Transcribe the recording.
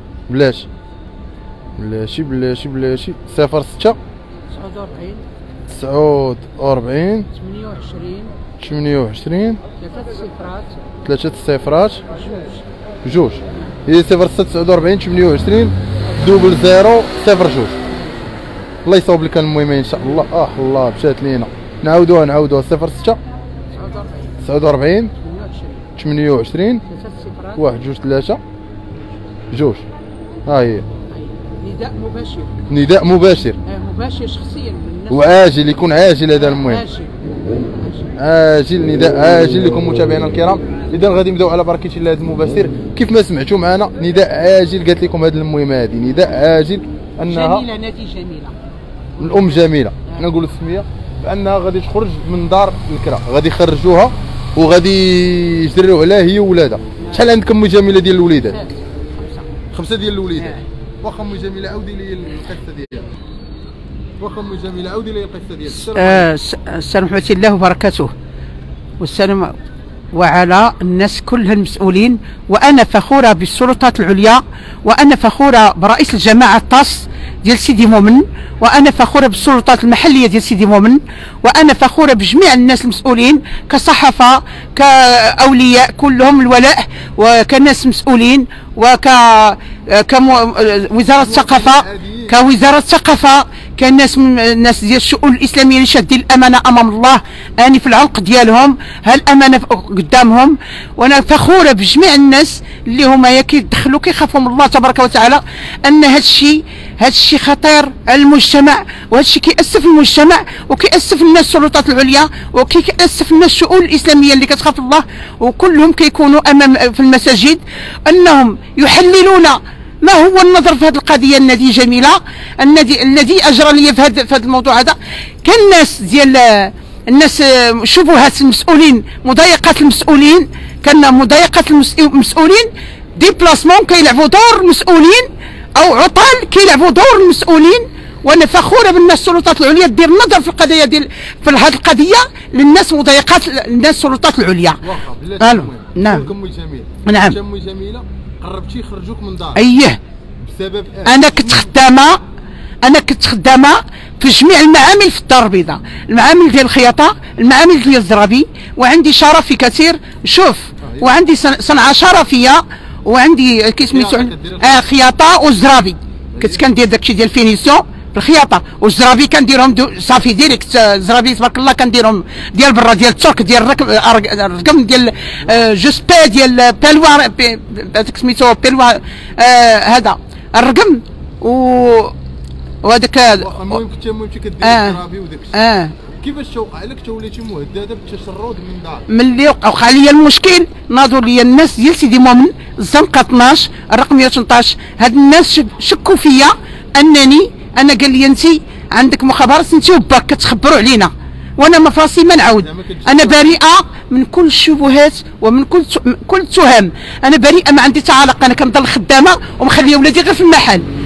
بلاتي صفر ستة. تسعود وربعين تسعود وربعين ثمانية وعشرين. ثمانية وعشرين. ثلاثة صفرات. ثلاثة صفرات. جوج. جوج. هي صفر ستة تسعود وربعين ثمانية وعشرين. دوبل زيرو صفر جوج. الله يصوب لك المهمة إن شاء الله. آه الله مشات لينا. نعاودوها نعاودوها. صفر ستة. تسعود وربعين تسعود وربعين ثمانية وعشرين ثمانية وعشرين ثلاثة صفرات واحد جوج ثلاثة جوج. ها هي. نداء مباشر. نداء مباشر. آه، مباشر شخصيا وعاجل يكون عاجل هذا المهم. ماشي عاجل نداء عاجل لكم متابعينا الكرام. إذا غادي نبدأو على بركة الله هذا المباشر. كيف ما سمعتوا معنا نداء عاجل قالت لكم هذه المهمه هذه. نداء عاجل أنها جميلة نادي جميلة. الأم جميلة. حنا نقولوا السمية بأنها غادي تخرج من دار الكرا. غادي يخرجوها وغادي يجريو عليها هي وولادها. شحال عندك ام جميله ديال الوليدات؟ خمسة ديال الوليدات. واخا ام جميله عاودي لي القصة ديالها. واخا ام جميله عاودي لي القصة ديالها. السلام آه، السلام ورحمة الله وبركاته. والسلام وعلى الناس كلها المسؤولين وأنا فخورة بالسلطات العليا وأنا فخورة برئيس الجماعة الطاس ديال سيدي مؤمن وأنا فخورة بالسلطات المحلية ديال سيدي مؤمن وأنا فخورة بجميع الناس المسؤولين كصحافة كأولياء كلهم الولاء وكناس مسؤولين وك كوزارة الثقافة كوزارة الثقافة كالناس من الناس ديال الشؤون الإسلامية اللي شادين الأمانة أمام الله. اني في العنق ديالهم هالامانه قدامهم. وأنا فخورة بجميع الناس اللي هما يا كيدخلوا كيخافوا من الله تبارك وتعالى أن هذا الشيء هذا الشيء خطير على المجتمع وهذا الشيء كيأسف المجتمع وكيأسف الناس السلطات العليا وكيأسف الناس الشؤون الإسلامية اللي كتخاف الله وكلهم كيكونوا أمام في المساجد أنهم يحللون ما هو النظر في هذه القضية النادي جميلة النادي الذي أجرى لي في هذا في هذا الموضوع هذا. كان الناس ديال الناس شبهات المسؤولين مضايقات المسؤولين كان مضايقات المس- المسؤولين ديبلاسمون كيلعبوا دور المسؤولين أو عطال كيلعبوا دور المسؤولين وأنا فخورة بالناس السلطات العليا دير النظر في القضية ديال في هذه القضية للناس مضايقات الناس السلطات العليا. ألو. نعم. نعم. امي جميلة قربتي يخرجوك من دار. أيه. بسبب آه. أنا كنت خدامة أنا كنت خدامة في جميع المعامل في الدار البيضاء. المعامل ديال الخياطة المعامل ديال الزرابي وعندي شرفي كثير. شوف وعندي صن- صنعة شرفية. وعندي كي سميتو آه خياطة وزرابي كنت كندير داكشي ديال الفينيسيون بالخياطة. والزرابي كنديرهم صافي ديريكت. آه، زرابي تبارك الله كنديرهم ديال برا ديال الترك ديال الركب الرق- الرقم ديال آه، جوسبي ديال بيلوا بي- هذاك سميتو بيلوا آه، هذا. الرقم و وهذاك المهم كنت المهم كدير الترابي وداك الشيء كيفاش توقع لك توليتي مهدده بالتشرد من دار ملي وقع لي المشكل؟ ناضوا لي الناس ديال سيدي مؤمن الزنقه 12 الرقم 118 هاد الناس شك- شكوا فيا. انني أنا قال لي انت عندك مخابرات انت وباك كتخبروا علينا. وأنا ما ما نعاود أنا بريئة من كل الشبهات ومن كل كل التهم أنا بريئة ما عندي تعلق. أنا كنضل خدامة ومخلية ولادي غير في المحل.